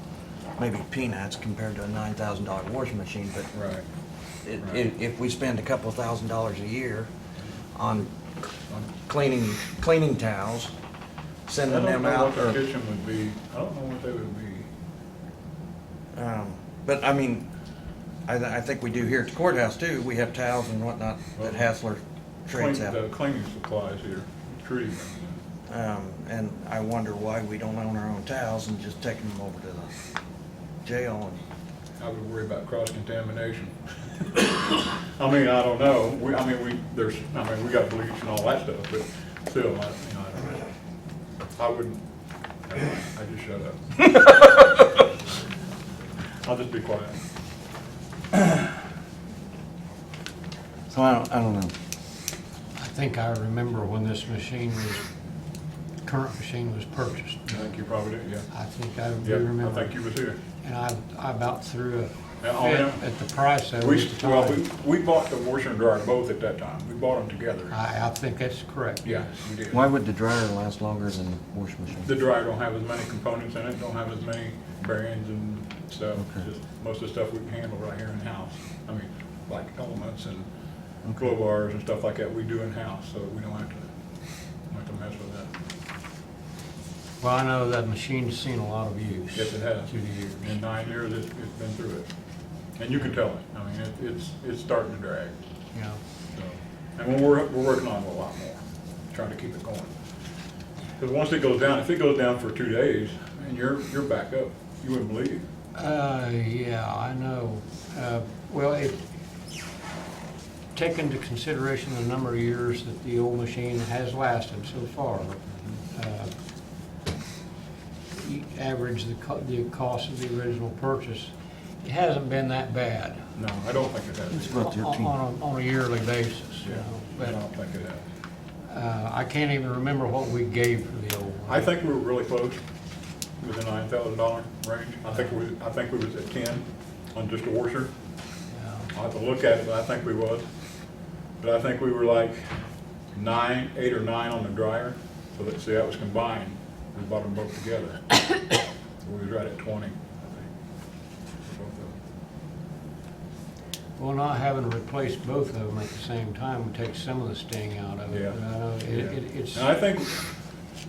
maybe peanuts compared to a nine thousand dollar washing machine, but Right. it- Right. if, if we spend a couple thousand dollars a year on on cleaning, cleaning towels, I sending don't them know out, what the or, kitchen would be, I don't know what they would be. um, but I mean, I, th- I think we do here at the courthouse too, we have towels and whatnot that Hassler trades Clean- out. The cleaning supplies here, treating them. Um, and I wonder why we don't own our own towels and just take them over to the jail I would worry about cross-contamination. I mean, I don't know, we, I mean, we, there's, I mean, we got bleach and all that stuff, but still, I, you know, I don't know. I wouldn't, never mind, I just shut up. I'll just be quiet. and, so I don't, I don't know. I think I remember when this machine was, current machine was purchased. I think you probably did, yeah. I think I do Yeah, I remember. think you was here. And I, I about threw a Yeah, oh, fit yeah. at the price of We, it. well, we, we bought the washer and dryer both at that time. We bought them together. I, I think that's correct. Yeah, we did. Why would the dryer last longer than the washing machine? The dryer don't have as many components in it, don't have as many bearings and stuff. Okay. Just Most of the stuff we can handle right here in-house. I mean, like elements and glow bars and stuff like that, we do in-house, so we don't have to, don't have to mess with that. Well, I know that machine's seen a lot of use. Yes, it has. Through the In years. nine years, it's, it's been through it. And you can tell it. I mean, it, it's, it's starting to drag, Yeah. so. And we're, we're working on it a lot more, trying to keep it going. Because once it goes down, if it goes down for two days, and you're, you're back up, you wouldn't believe it. Uh, yeah, I know. Uh, well, it, take into consideration the number of years that the old machine has lasted so far, uh, you average the co- the cost of the original purchase, it hasn't been that bad No, I don't think it has. About on, 13. on a- on a yearly basis, you Yeah, know. I But, don't think it has. uh, I can't even remember what we gave for the old I one. think we were really close with the nine thousand dollar range. I think we, I think we was at ten on just a washer. Yeah. I'll have to look at it, but I think we was. But I think we were like nine, eight or nine on the dryer. So let's see, that was combined. We bought them both together. So We was right at twenty, I think. for both of them. Well, not having to replace both of them at the same time would take some of the sting out of it. Yeah. but I know Uh, it- Yeah. it- It's, And I think,